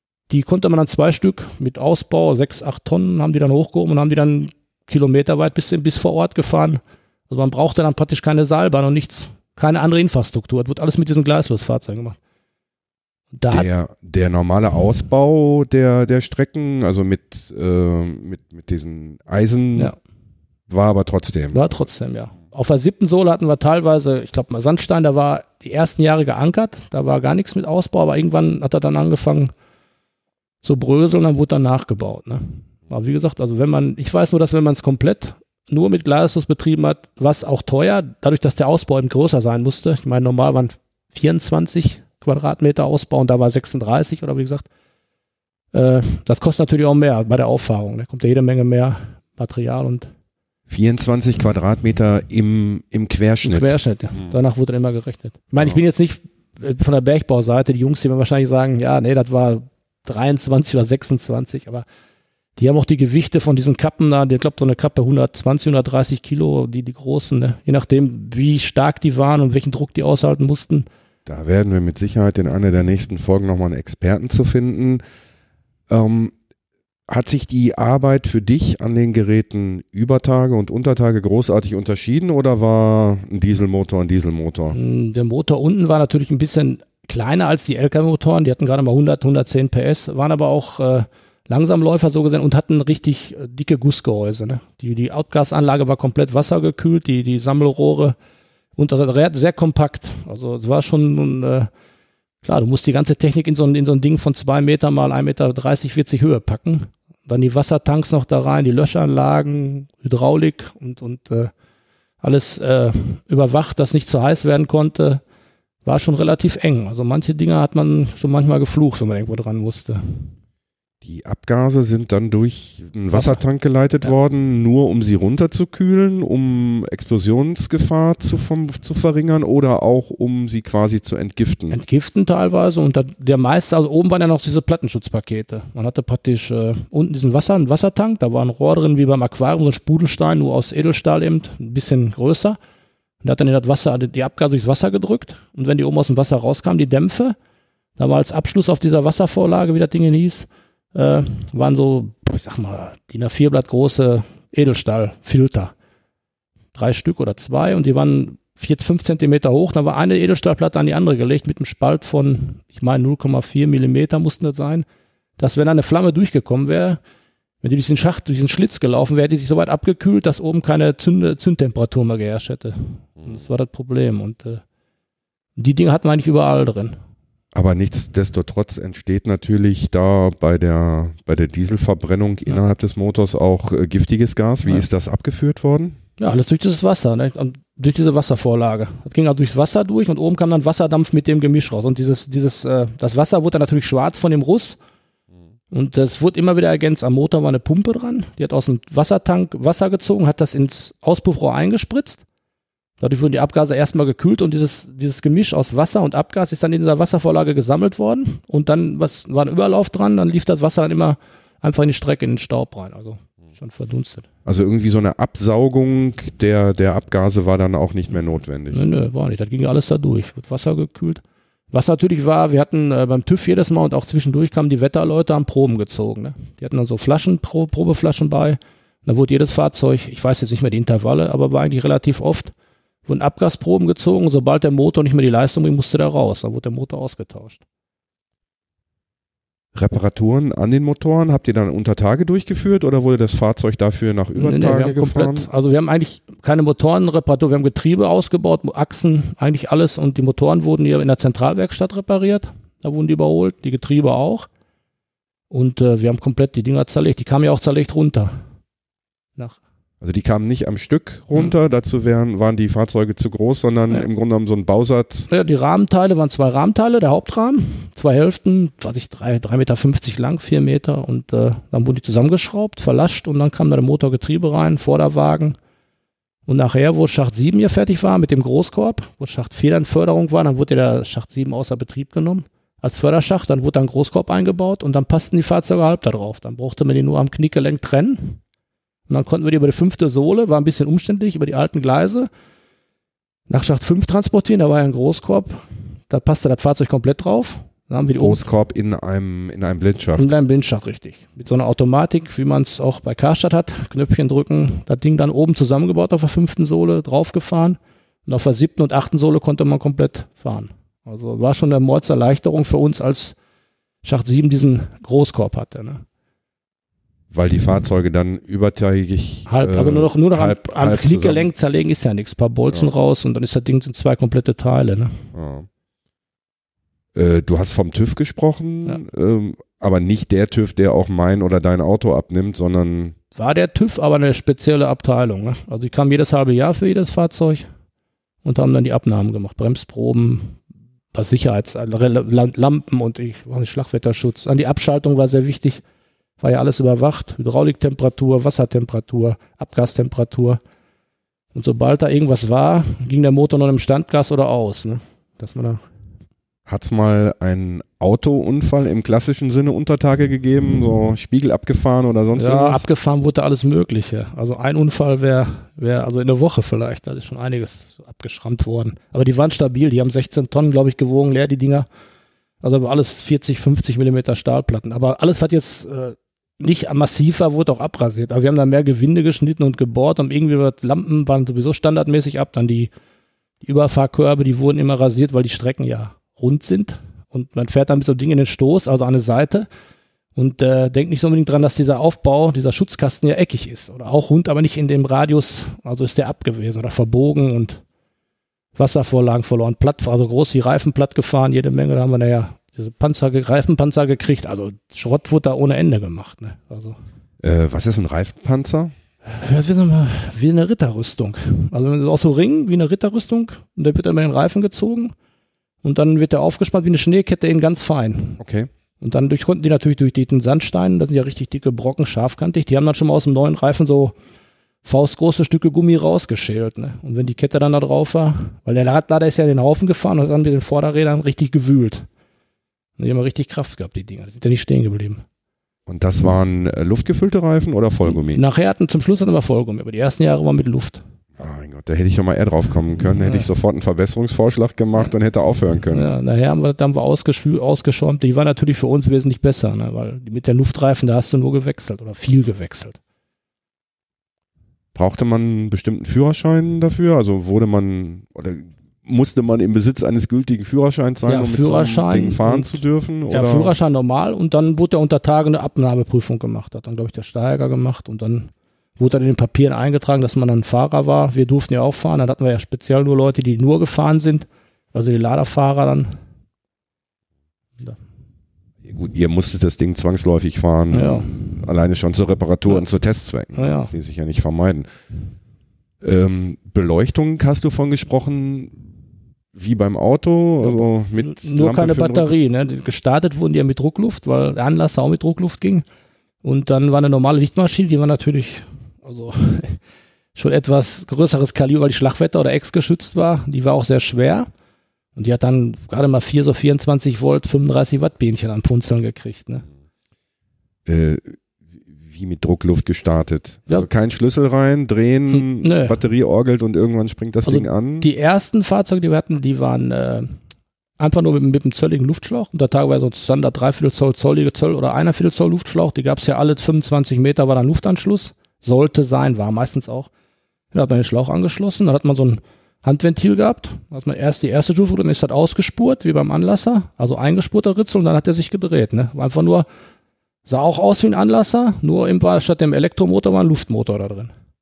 die konnte man dann zwei Stück mit Ausbau, sechs, acht Tonnen, haben die dann hochgehoben und haben die dann kilometerweit bis, bis vor Ort gefahren. Also man brauchte dann praktisch keine Seilbahn und nichts, keine andere Infrastruktur. Es wird alles mit diesen Gleislosfahrzeugen gemacht. Da Der, der normale Ausbau der, der Strecken, also mit, äh, mit, mit diesen Eisen, Ja. War aber trotzdem. War trotzdem, ja. Auf der siebten Sohle hatten wir teilweise, ich glaube mal Sandstein, da war die ersten Jahre geankert, da war gar nichts mit Ausbau, aber irgendwann hat er dann angefangen zu bröseln, dann wurde dann nachgebaut. Ne? Aber wie gesagt, also wenn man, ich weiß nur, dass wenn man es komplett nur mit Glaslos betrieben hat, was auch teuer, dadurch, dass der Ausbau eben größer sein musste. Ich meine, normal waren 24 Quadratmeter Ausbau und da war 36 oder wie gesagt. Äh, das kostet natürlich auch mehr bei der Auffahrung. Da kommt ja jede Menge mehr Material und 24 Quadratmeter im, im Querschnitt. Querschnitt, ja. Mhm. Danach wurde dann immer gerechnet. Ich meine, ich Ja. bin jetzt nicht äh, von der Bergbauseite, die Jungs, die mir wahrscheinlich sagen, ja, nee, das war 23 oder 26, aber die haben auch die Gewichte von diesen Kappen da, ich glaube, so eine Kappe 120, 130 Kilo, die, die großen, ne? je nachdem, wie stark die waren und welchen Druck die aushalten mussten. Da werden wir mit Sicherheit in einer der nächsten Folgen nochmal einen Experten zu finden. Ähm, hat sich die Arbeit für dich an den Geräten über Tage und Untertage großartig unterschieden oder war ein Dieselmotor ein Dieselmotor? Mm, Der Motor unten war natürlich ein bisschen kleiner als die LKW-Motoren, die hatten gerade mal 100, 110 PS, waren aber auch äh, Langsamläufer so gesehen und hatten richtig äh, dicke Gussgehäuse. Ne? Die, die Outgasanlage war komplett wassergekühlt, die, die Sammelrohre und das war sehr kompakt. Also es war schon, äh, klar, du musst die ganze Technik in so, ein, in so ein Ding von zwei Meter mal 1,30 Meter, 30, 40 Höhe packen. Dann die Wassertanks noch da rein, die Löschanlagen, Hydraulik und, und äh, alles äh, überwacht, dass nicht zu heiß werden konnte. War schon relativ eng. Also manche Dinge hat man schon manchmal geflucht, wenn man irgendwo dran musste. Die Abgase sind dann durch einen Wasser. Wassertank geleitet Ja. worden, nur um sie runterzukühlen, um Explosionsgefahr zu, vom, zu verringern oder auch um sie quasi zu entgiften. Entgiften teilweise und der meiste, also oben waren ja noch diese Plattenschutzpakete. Man hatte praktisch äh, unten diesen Wasser, einen Wassertank, da war ein Rohr drin wie beim Aquarium, so ein Spudelstein, nur aus Edelstahl eben, ein bisschen größer. Und der hat dann in das Wasser, die Abgase durchs Wasser gedrückt und wenn die oben aus dem Wasser rauskamen, die Dämpfe, da war als Abschluss auf dieser Wasservorlage, wie das Ding hieß, äh, waren so, ich sag mal, DIN A4 Blatt große Edelstahlfilter. Drei Stück oder zwei und die waren vier, fünf Zentimeter hoch. Da war eine Edelstahlplatte an die andere gelegt mit einem Spalt von, ich meine, 0,4 Millimeter mussten das sein. Dass wenn da eine Flamme durchgekommen wäre, wenn die durch den Schacht, durch den Schlitz gelaufen wäre, die sich so weit abgekühlt, dass oben keine Zünd Zündtemperatur mehr geherrscht hätte. Und das war das Problem. Und äh, die Dinge hatten wir eigentlich überall drin. Aber nichtsdestotrotz entsteht natürlich da bei der, bei der Dieselverbrennung Ja. innerhalb des Motors auch äh, giftiges Gas. Wie Ja. ist das abgeführt worden? Ja, alles durch dieses Wasser, ne? Und durch diese Wasservorlage. Das ging halt durchs Wasser durch und oben kam dann Wasserdampf mit dem Gemisch raus. Und dieses, dieses, äh, das Wasser wurde dann natürlich schwarz von dem Russ. Und das wurde immer wieder ergänzt. Am Motor war eine Pumpe dran. Die hat aus dem Wassertank Wasser gezogen, hat das ins Auspuffrohr eingespritzt. Dadurch wurden die Abgase erstmal gekühlt und dieses, dieses Gemisch aus Wasser und Abgas ist dann in dieser Wasservorlage gesammelt worden. Und dann was, war ein Überlauf dran, dann lief das Wasser dann immer einfach in die Strecke, in den Staub rein. Also schon verdunstet. Also irgendwie so eine Absaugung der, der Abgase war dann auch nicht mehr notwendig. Nö, nö, war nicht. Das ging alles da durch. Wird Wasser gekühlt. Was natürlich war, wir hatten äh, beim TÜV jedes Mal und auch zwischendurch kamen die Wetterleute, haben Proben gezogen. Ne? Die hatten dann so Flaschen, Pro Probeflaschen bei. Da wurde jedes Fahrzeug, ich weiß jetzt nicht mehr die Intervalle, aber war eigentlich relativ oft, wurden Abgasproben gezogen. Sobald der Motor nicht mehr die Leistung bringt, musste der raus. Dann wurde der Motor ausgetauscht. Reparaturen an den Motoren habt ihr dann unter Tage durchgeführt oder wurde das Fahrzeug dafür nach über Nee, nee, Tage wir haben gefahren? komplett, also wir haben eigentlich keine Motorenreparatur, wir haben Getriebe ausgebaut, Achsen, eigentlich alles und die Motoren wurden hier in der Zentralwerkstatt repariert, da wurden die überholt, die Getriebe auch und äh, wir haben komplett die Dinger zerlegt, die kamen ja auch zerlegt runter. Nach, Also die kamen nicht am Stück runter, dazu wären, waren die Fahrzeuge zu groß, sondern Ja. im Grunde genommen so ein Bausatz. ja, die Rahmenteile waren zwei Rahmenteile, der Hauptrahmen, zwei Hälften, weiß ich, drei, drei Meter fünfzig lang, vier Meter und äh, dann wurden die zusammengeschraubt, verlascht und dann kam da der Motorgetriebe rein, Vorderwagen Und nachher, wo Schacht 7 hier fertig war mit dem Großkorb, wo Schacht 4 dann Förderung war, dann wurde der Schacht 7 außer Betrieb genommen als Förderschacht, dann wurde dann Großkorb eingebaut und dann passten die Fahrzeuge halb da drauf. Dann brauchte man die nur am Kniegelenk trennen. Und dann konnten wir die über die fünfte Sohle, war ein bisschen umständlich, über die alten Gleise nach Schacht 5 transportieren, da war ja ein Großkorb, da passte das Fahrzeug komplett drauf. Dann haben wir die oben- Großkorb in einem, in einem Blindschacht. in einem Blindschacht, richtig. Mit so einer Automatik, wie man es auch bei Karstadt hat. Knöpfchen drücken, das Ding dann oben zusammengebaut auf der fünften Sohle, draufgefahren. Und auf der siebten und achten Sohle konnte man komplett fahren. Also war schon eine Mordserleichterung für uns, als Schacht 7 diesen Großkorb hatte. Ne? Weil die Fahrzeuge dann übertägig. Halb, äh, also nur noch, nur noch halb, am, am halb Kniegelenk zerlegen ist ja nichts. Ein paar Bolzen Ja. raus und dann ist das Ding sind zwei komplette Teile. Ne? zusammen- Ja. Äh, du hast vom TÜV gesprochen, ähm, aber nicht der TÜV, der auch mein oder dein Auto abnimmt, sondern War der TÜV aber eine spezielle Abteilung. Ne? Also die kamen jedes halbe Jahr für jedes Fahrzeug und haben dann die Abnahmen gemacht. Bremsproben, was Sicherheitslampen und ich Schlagwetterschutz. An die Abschaltung war sehr wichtig. War ja alles überwacht. Hydrauliktemperatur, Wassertemperatur, Abgastemperatur. Und sobald da irgendwas war, ging der Motor noch im Standgas oder aus. Ne? Dass man da hat's mal einen Autounfall im klassischen Sinne unter Tage gegeben, so Spiegel abgefahren oder sonst ja, irgendwas? abgefahren wurde alles Mögliche. Also ein Unfall wäre, wär, also in der Woche vielleicht, da ist schon einiges abgeschrammt worden. Aber die waren stabil, die haben 16 Tonnen, glaube ich, gewogen, leer die Dinger. Also alles 40, 50 Millimeter Stahlplatten. Aber alles hat jetzt äh, nicht massiv war, wurde auch abrasiert. Also wir haben da mehr Gewinde geschnitten und gebohrt und irgendwie wird Lampen waren sowieso standardmäßig ab. Dann die, die Überfahrkörbe, die wurden immer rasiert, weil die Strecken ja rund sind. Und man fährt dann mit so einem Ding in den Stoß, also an eine Seite. Und äh, denkt nicht so unbedingt dran, dass dieser Aufbau, dieser Schutzkasten ja eckig ist. Oder auch rund, aber nicht in dem Radius, also ist der abgewesen oder verbogen und Wasservorlagen verloren. Platt, also groß die Reifen platt gefahren, jede Menge. Da haben wir naja diese Panzer, Reifenpanzer gekriegt. Also Schrott wurde da ohne Ende gemacht. Ne? Also Äh, was ist ein Reifenpanzer? wie, eine Ritterrüstung. Also auch so Ring, wie eine Ritterrüstung. Und der wird dann mit den Reifen gezogen. Und dann wird der aufgespannt wie eine Schneekette in ganz fein. Okay. Und dann durch, konnten die natürlich durch den Sandstein, das sind ja richtig dicke Brocken, scharfkantig, die haben dann schon mal aus dem neuen Reifen so faustgroße Stücke Gummi rausgeschält. Ne? Und wenn die Kette dann da drauf war, weil der Radlader ist ja in den Haufen gefahren und hat dann mit den Vorderrädern richtig gewühlt. Und die haben richtig Kraft gehabt, die Dinger. Die sind ja nicht stehen geblieben. Und das waren äh, luftgefüllte Reifen oder Vollgummi? Nachher hatten, zum Schluss hatten wir Vollgummi, aber die ersten Jahre waren mit Luft. Oh mein Gott, da hätte ich doch mal eher drauf kommen können. Hätte Ja. ich sofort einen Verbesserungsvorschlag gemacht und hätte aufhören können. Ja, nachher haben wir, dann haben wir ausgeschäumt. Die waren natürlich für uns wesentlich besser, ne? weil mit der Luftreifen, da hast du nur gewechselt oder viel gewechselt. Brauchte man einen bestimmten Führerschein dafür? Also wurde man oder musste man im Besitz eines gültigen Führerscheins sein, Ja, um mit so Führerschein Ding fahren und- zu dürfen? Ja, oder? Führerschein normal und dann wurde er unter Tage eine Abnahmeprüfung gemacht. Hat dann, glaube ich, der Steiger gemacht und dann wurde dann in den Papieren eingetragen, dass man dann Fahrer war. Wir durften ja auch fahren. Dann hatten wir ja speziell nur Leute, die nur gefahren sind. Also die Laderfahrer dann. Gut, ihr musstet das Ding zwangsläufig fahren. Ja. Alleine schon zur Reparatur Ja. und zu Testzwecken. Ja, ja. Das ließ sich ja nicht vermeiden. Ähm, Beleuchtung hast du von gesprochen, wie beim Auto, also mit nur Lampe keine Batterie. Ne? Gestartet wurden die ja mit Druckluft, weil der Anlasser auch mit Druckluft ging. Und dann war eine normale Lichtmaschine, die war natürlich also schon etwas größeres Kaliber, weil die Schlagwetter oder Ex geschützt war. Die war auch sehr schwer. Und die hat dann gerade mal vier so 24 Volt, 35 Watt Bienchen am Punzeln gekriegt. Ne? äh, wie mit Druckluft gestartet. Ja. Also kein Schlüssel rein, drehen, Hm, nö. Batterie orgelt und irgendwann springt das Also Ding an. Die ersten Fahrzeuge, die wir hatten, die waren äh, einfach nur mit, mit einem zölligen Luftschlauch. Und da teilweise so ein Standard dreiviertel Zoll, zollige Zoll oder einer Viertel Zoll Luftschlauch. Die gab es ja alle 25 Meter, war dann Luftanschluss. Sollte sein, war meistens auch. Dann hat man den Schlauch angeschlossen, dann hat man so einen Handventil gehabt. Hat man erst die erste Stufe, dann ist das ausgespurt, wie beim Anlasser, also eingespurter Ritzel und dann hat er sich gedreht. Ne? War einfach nur, sah auch aus wie ein Anlasser, nur im, statt dem Elektromotor war ein Luftmotor da drin.